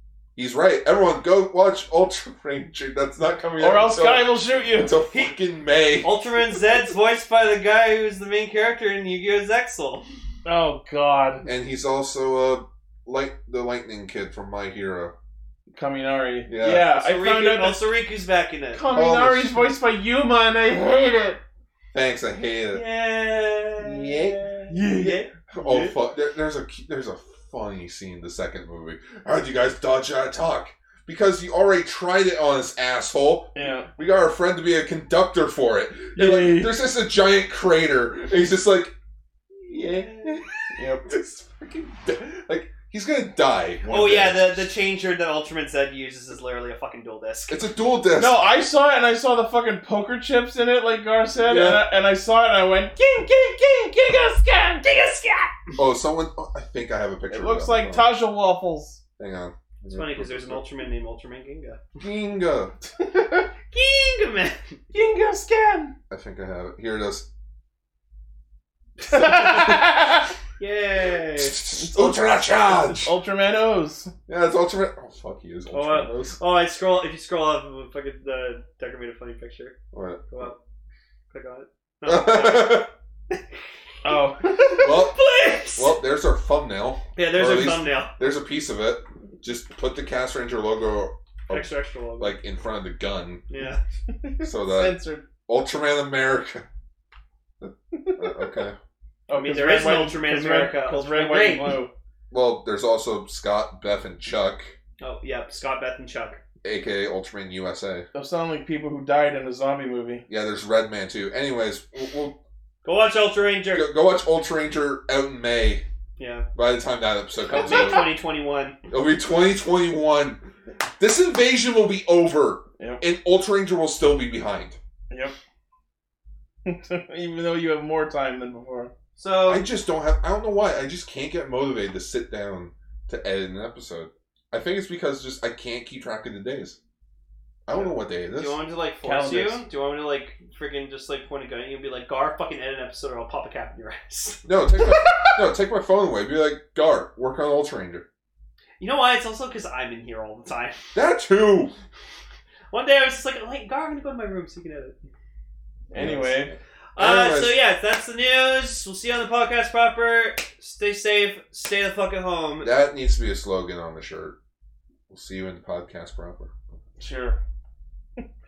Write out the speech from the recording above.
He's right. Everyone, go watch Ultra Ranger. That's not coming out or else until, Guy will shoot you. until fucking May. Ultraman Zed's voiced by the guy who's the main character in Yu-Gi-Oh! Zexal. Oh God, And he's also uh, light the Lightning Kid from My Hero. Kaminari. Yeah. yeah I Also, found Riku, out that also Riku's oh, back in it. Kaminari's shit. voiced by Yuma, and I hate it. Thanks, I hate it. Yeah. Yeah. Yeah. Yeah. Oh fuck! There, there's a there's a funny scene in the second movie. How'd you guys dodge that attack? because you already tried it on us, asshole. Yeah. We got our friend to be a conductor for it. They're like, Yay. There's just a giant crater, and he's just like, yeah, Yep. just freaking di- like he's gonna die. one Oh day. yeah, the the changer that Ultraman Zed uses is literally a fucking dual disc. it's a dual disc. No, I saw it and I saw the fucking poker chips in it, like Gar said, and, I, Yeah. and I saw it and I went, "King, king, king, king of scan." Dig a scat! Oh, someone. oh, I think I have a picture. It of looks on like my phone. Taja waffles. Hang on. It's funny because there's an Ultraman named Ultraman Ginga. Ginga. Ginga man. King of scan. I think I have it. Here it is. Yay! Ultra charge. Ultraman O's. Yeah, it's ultra. Oh fuck, he is Oh, ultra. Oh, I scroll. If you scroll up, we'll fucking the Decker made a funny picture. What? Go up, click on it. No, well, Oh, please. well, there's our thumbnail. yeah, there's or a at least- thumbnail. There's a piece of it. Just put the Cast Ranger logo Oh. Extra extra logo. like uh, in front of the gun, yeah. so that censored. Ultraman America. Uh, okay. Oh, I mean, 'cause there red, is no white- Ultraman 'cause America. red- 'cause red, Ultraman white, and Green. blue. Well, there's also Scott, Beth, and Chuck, Oh, yeah. Scott, Beth, and Chuck. aka Ultraman USA. Those sound like people who died in a zombie movie. Yeah, there's Red Man too. Anyways, we'll, we'll Go watch Ultra Ranger. go, go watch Ultra Ranger out in May. Yeah. By the time that episode It'll comes be out, 2021. it'll be 2021. This invasion will be over, Yep. and Ultra Ranger will still be behind. Even though you have more time than before. I So just don't have. I don't know why. I just can't get motivated to sit down to edit an episode. I think it's because just I can't keep track of the days. I don't know what day it do is. you want me to like force Calendars. you? Do you want me to like freaking just like point a gun at you and be like, "Gar, fucking edit an episode, or I'll pop a cap in your ass." No, take my, no, take my phone away. Be like, Gar, work on Ultra Ranger. You know why? It's also because I'm in here all the time. That too. One day I was just like, "Like, Gar, I'm gonna go to my room so you can edit." Anyway, Uh, so Anyways. yeah, that's the news. We'll see you on the podcast proper. Stay safe. Stay the fuck at home. that needs to be a slogan on the shirt. We'll see you in the podcast proper. sure. okay,